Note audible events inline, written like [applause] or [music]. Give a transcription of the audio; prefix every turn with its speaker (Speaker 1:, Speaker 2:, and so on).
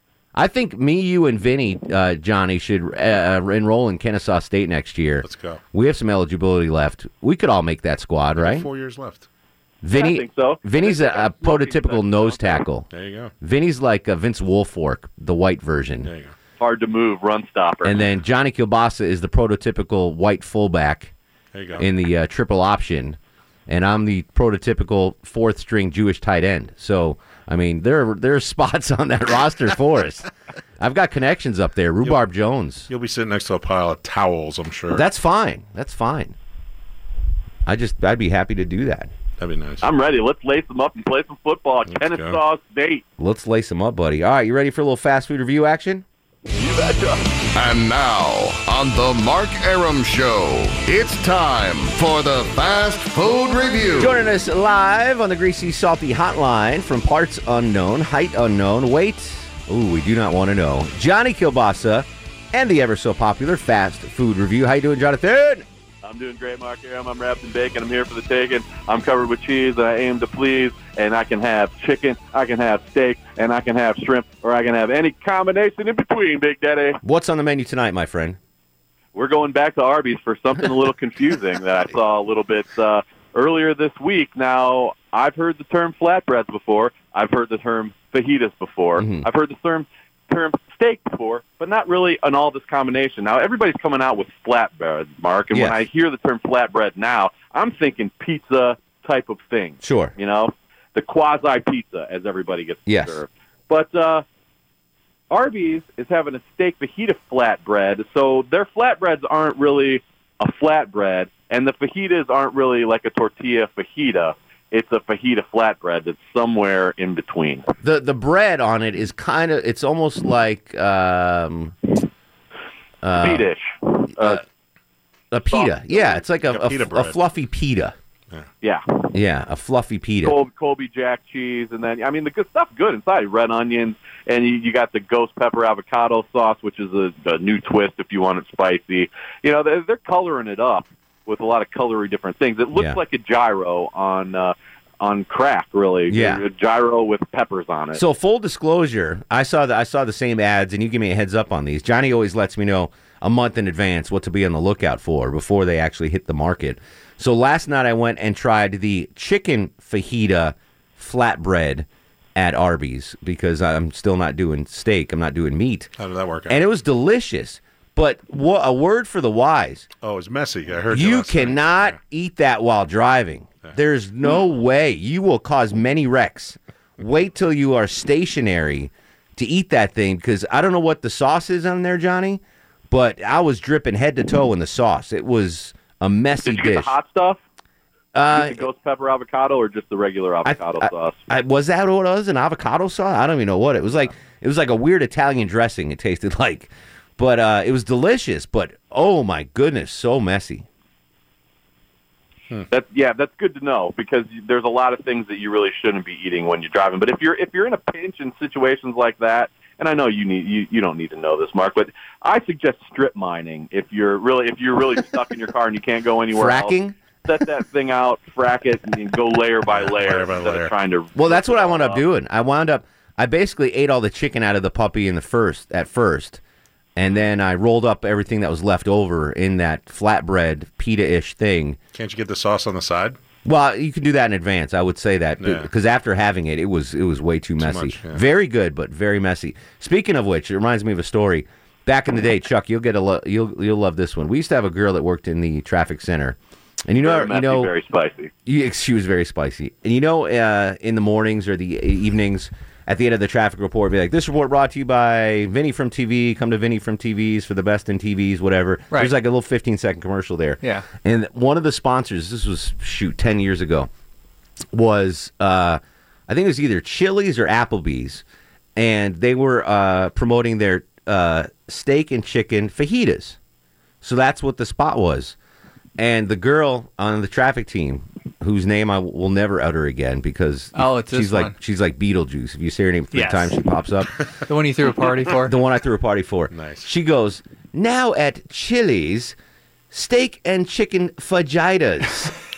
Speaker 1: I think me, you, and Vinny, uh, Johnny, should uh, enroll in Kennesaw State next year. Let's
Speaker 2: go.
Speaker 1: We have some eligibility left. We could all make that squad, right?
Speaker 2: Four years left.
Speaker 1: Vinny,
Speaker 2: I think so.
Speaker 1: Vinny's a, a prototypical nose tackle.
Speaker 2: There you go.
Speaker 1: Vinny's like a Vince Woolfork, the white version. There you go.
Speaker 3: Hard to move, run stopper.
Speaker 1: And then Johnny Kilbasa is the prototypical white fullback
Speaker 3: There you go.
Speaker 1: in the uh, triple option, and I'm the prototypical fourth string Jewish tight end. So I mean, there are, there are [laughs] spots on that roster for us. I've got connections up there. Rhubarb Jones.
Speaker 2: You'll be sitting next to a pile of towels, I'm sure.
Speaker 1: That's fine. That's fine. I just I'd be happy to do that.
Speaker 2: That'd be nice.
Speaker 3: I'm ready. Let's lace them up and play some football. Kennesaw State.
Speaker 1: Let's lace them up, buddy. All right, you ready for a little fast food review action?
Speaker 4: And now, on the Mark Aram Show, it's time for the Fast Food Review.
Speaker 1: Joining us live on the Greasy Salty Hotline from parts unknown, height unknown, weight. Ooh, we do not want to know. Johnny Kilbasa and the ever so popular fast food review. How you doing, Jonathan?
Speaker 3: I'm doing great, Mark Aram. I'm wrapped in bacon. I'm here for the taking. I'm covered with cheese, and I aim to please. And I can have chicken, I can have steak, and I can have shrimp, or I can have any combination in between, Big Daddy.
Speaker 1: What's on the menu tonight, my friend?
Speaker 3: We're going back to Arby's for something a
Speaker 1: [laughs]
Speaker 3: little confusing that I saw a little bit uh, earlier this week. Now, I've heard the term flatbreads before. I've heard the term fajitas before.
Speaker 1: Mm-hmm.
Speaker 3: I've heard the term term steak before, but not really an all this combination. Now everybody's coming out with flatbread, Mark, and
Speaker 1: Yes.
Speaker 3: when I hear the term flatbread now, I'm thinking pizza type of thing.
Speaker 1: Sure.
Speaker 3: You know, the quasi pizza as everybody gets
Speaker 1: Yes.
Speaker 3: served. But uh Arby's is having a steak fajita flatbread, so their flatbreads aren't really a flatbread, and the fajitas aren't really like a tortilla fajita. It's a fajita flatbread that's somewhere in between.
Speaker 1: The the bread on it is kind of it's almost like um uh,
Speaker 3: Pita-ish.
Speaker 1: Uh, a pita. yeah, it's like a,
Speaker 3: Like a
Speaker 1: a,
Speaker 3: pita
Speaker 1: f- a
Speaker 3: bread.
Speaker 1: fluffy pita.
Speaker 3: Yeah.
Speaker 1: Yeah, a fluffy pita.
Speaker 3: Cold Colby Jack cheese, and then I mean the good stuff, good inside. Red onions, and you, you got the ghost pepper avocado sauce, which is a, a new twist if you want it spicy. You know, they're, they're coloring it up, with a lot of colory different things. It looks
Speaker 1: Yeah.
Speaker 3: like a gyro on uh, on crack, really.
Speaker 1: Yeah.
Speaker 3: a gyro with peppers on it.
Speaker 1: So full disclosure, I saw the I saw the same ads, and you give me a heads up on these. Johnny always lets me know a month in advance what to be on the lookout for before they actually hit the market. So last night I went and tried the chicken fajita flatbread at Arby's because I'm still not doing steak. I'm not doing meat.
Speaker 2: How did that work out?
Speaker 1: And it was delicious. But what a word for the wise.
Speaker 2: Oh, it's messy. I heard you
Speaker 1: You
Speaker 2: last
Speaker 1: cannot eat that while driving. There's no way. You will cause many wrecks. Wait till you are stationary to eat that thing because I don't know what the sauce is on there, Johnny, but I was dripping head to toe in the sauce. It was a messy
Speaker 3: Did you get the
Speaker 1: dish.
Speaker 3: hot stuff?
Speaker 1: Uh,
Speaker 3: Did you get the ghost pepper avocado or just the regular avocado sauce?
Speaker 1: I, was that what it was? An avocado sauce? I don't even know what it was like. It was like a weird Italian dressing. It tasted [laughs] like, but uh, it was delicious. But oh my goodness, so messy.
Speaker 3: That's yeah, that's good to know because you- there's a lot of things that you really shouldn't be eating when you're driving. But if you're if you're in a pinch in situations like that, and I know you need you, you don't need to know this, Mark, but I suggest strip mining if you're really if you're really stuck in your car and you can't go [laughs] anywhere.
Speaker 1: Fracking?
Speaker 3: Else, set that thing out, frack it, and then go layer by layer instead of trying to.
Speaker 1: Well, that's what I wound up doing. I wound up. I basically ate all the chicken out of the puppy in the first at first, and then I rolled up everything that was left over in that flatbread pita-ish thing.
Speaker 2: Can't you get the sauce on the side?
Speaker 1: Well, you can do that in advance. I would say that
Speaker 2: Yeah.
Speaker 1: because after having it, it was it was way too messy.
Speaker 2: much, yeah.
Speaker 1: Very good, but very messy. Speaking of which, it reminds me of a story. Back in the day, Chuck, you'll get a lo- you'll you'll love this one. We used to have a girl that worked in the traffic center, and you know
Speaker 3: Very
Speaker 1: you
Speaker 3: messy,
Speaker 1: know
Speaker 3: very spicy.
Speaker 1: you, she was very spicy. And you know, uh, in the mornings or the evenings, at the end of the traffic report, be like, "This report brought to you by Vinny from TV. Come to Vinny from TVs for the best in TVs, whatever."
Speaker 5: Right.
Speaker 1: There's like a little 15 second commercial there.
Speaker 5: Yeah.
Speaker 1: And one of the sponsors, this was shoot 10 years ago, was uh, I think it was either Chili's or Applebee's, and they were uh, promoting their uh, steak and chicken fajitas. So that's what the spot was. And the girl on the traffic team, whose name I will never utter again because
Speaker 5: Oh, it's this
Speaker 1: she's like
Speaker 5: one.
Speaker 1: she's like Beetlejuice. If you say her name three
Speaker 5: Yes.
Speaker 1: times, she pops up.
Speaker 5: [laughs] The one you threw a party for?
Speaker 1: The one I threw a party for. Nice. She goes now at Chili's, steak and chicken fajitas.
Speaker 2: [laughs]